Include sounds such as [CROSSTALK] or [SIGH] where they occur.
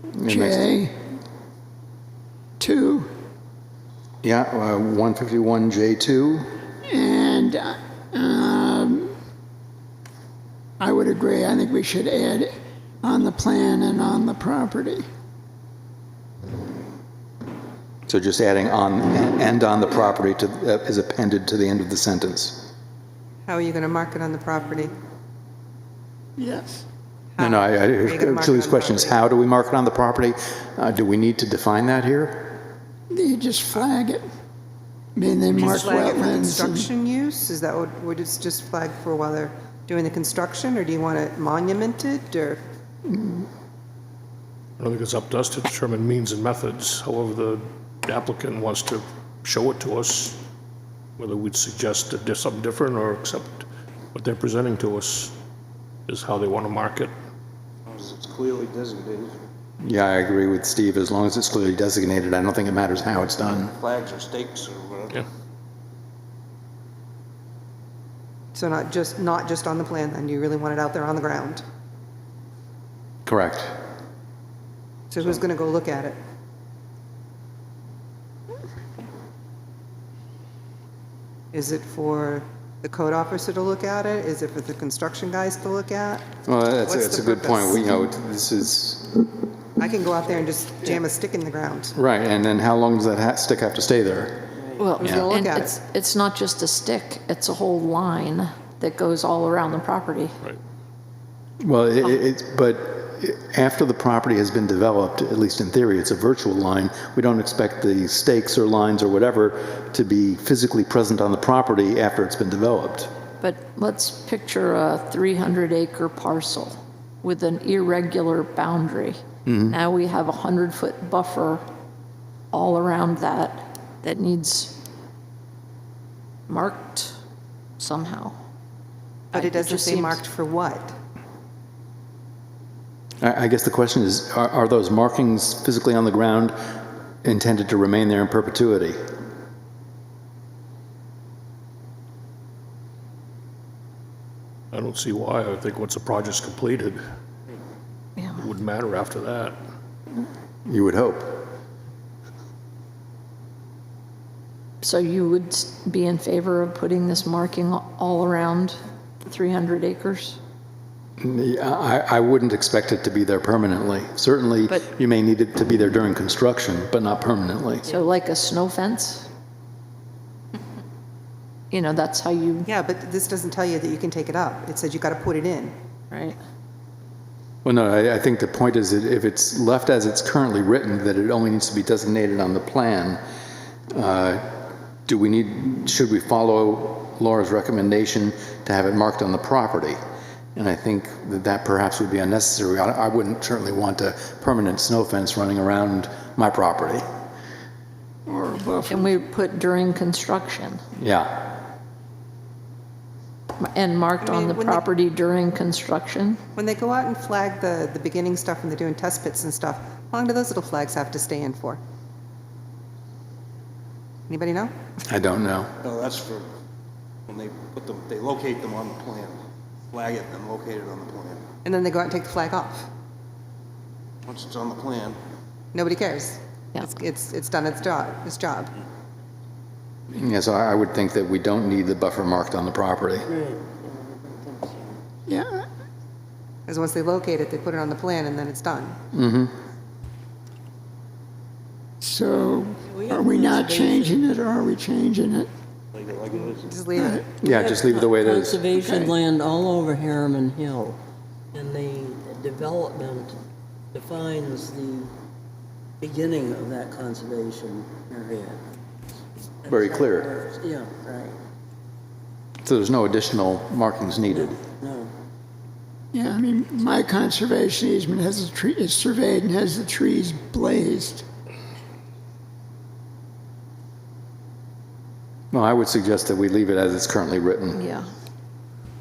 J? Two, Yeah, uh, 151J2. and um, I would agree, I think we should add on the plan and on the property. So just adding on, and on the property to, uh, is appended to the end of the sentence. How are you going to mark it on the property? Yes. No, no, I, you gonna I- mark it Julie's on question is, property? how do we mark it on the property? Uh, Do we need to define that here? You just flag it. I mean, they mark Just flag it for wetlands. and- construction use? Is that what, would it just flag for while they're doing the construction, or do you want it monumented, or? I don't think it's up to us to determine means and methods. However, the applicant wants to show it to us, whether we'd suggest to do something different or accept what they're presenting to us is how they want to mark it. It's clearly designated, Yeah, I agree with Steve, as long as it's clearly designated, I don't think it matters how it's done. flags or stakes or whatever. Yeah. So not just, not just on the plan, then, you really want it out there on the ground? Correct. So who's going to go look at it? Is it for the code officer to look at it? Is it for the construction guys to look at? Well, that's, What's that's a the good point, purpose? we, you know, this is, I can go out there and just jam a stick in the ground. right, and then how long does that ha- stick have to stay there? Well, Who's gonna look and at it? it's, it's not just a stick, it's a whole line that goes all around the property. Right. Well, it, it- it's, but after the property has been developed, at least in theory, it's a virtual line. We don't expect the stakes or lines or whatever to be physically present on the property after it's been developed. But let's picture a 300 acre parcel with an irregular boundary. Mm-hmm. Now we have a 100 foot buffer all around that that needs marked somehow. But it doesn't just say seems- marked for what? I, I guess the question is, are, are those markings physically on the ground intended to remain there in perpetuity? I don't see why. I think once the project's completed, Yeah. it wouldn't matter after that. You would hope. So you would s- be in favor of putting this marking all around 300 acres? I, I wouldn't expect it to be there permanently. Certainly, But- you may need it to be there during construction, but not permanently. So like a snow fence? [LAUGHS] You know, that's how you, Yeah, but this doesn't tell you that you can take it up. It says you got to put it in. right? Well, no, I, I think the point is that if it's left as it's currently written, that it only needs to be designated on the plan. uh, Do we need, should we follow Laura's recommendation to have it marked on the property? And I think that that perhaps would be unnecessary. I, I wouldn't certainly want a permanent snow fence running around my property. Or a buffer. Can we put during construction Yeah, and marked I on mean, the when they- property during construction? When they go out and flag the, the beginning stuff and they're doing test pits and stuff, how long do those little flags have to stay in for? Anybody know? I don't know. No, that's for, when they put them, they locate them on the plan, flag it and locate it on the plan. And then they go out and take the flag off. Once it's on the plan, Nobody cares. Yeah. It's, it's, it's done its job, its job. Yeah, so I I would think that we don't need the buffer marked on the property. Yeah, Because once they locate it, they put it on the plan and then it's done. so are we not changing it or are we changing it? Just leave it. Yeah, just leave it the way it is. Conservation land all over Harriman Hill, and the development defines the beginning of that conservation area. Very clear. Yeah, right, So there's no additional markings needed. no. Yeah, I mean, my conservation easement has the tree, is surveyed and has the trees blazed. Well, I would suggest that we leave it as it's currently written. Yeah.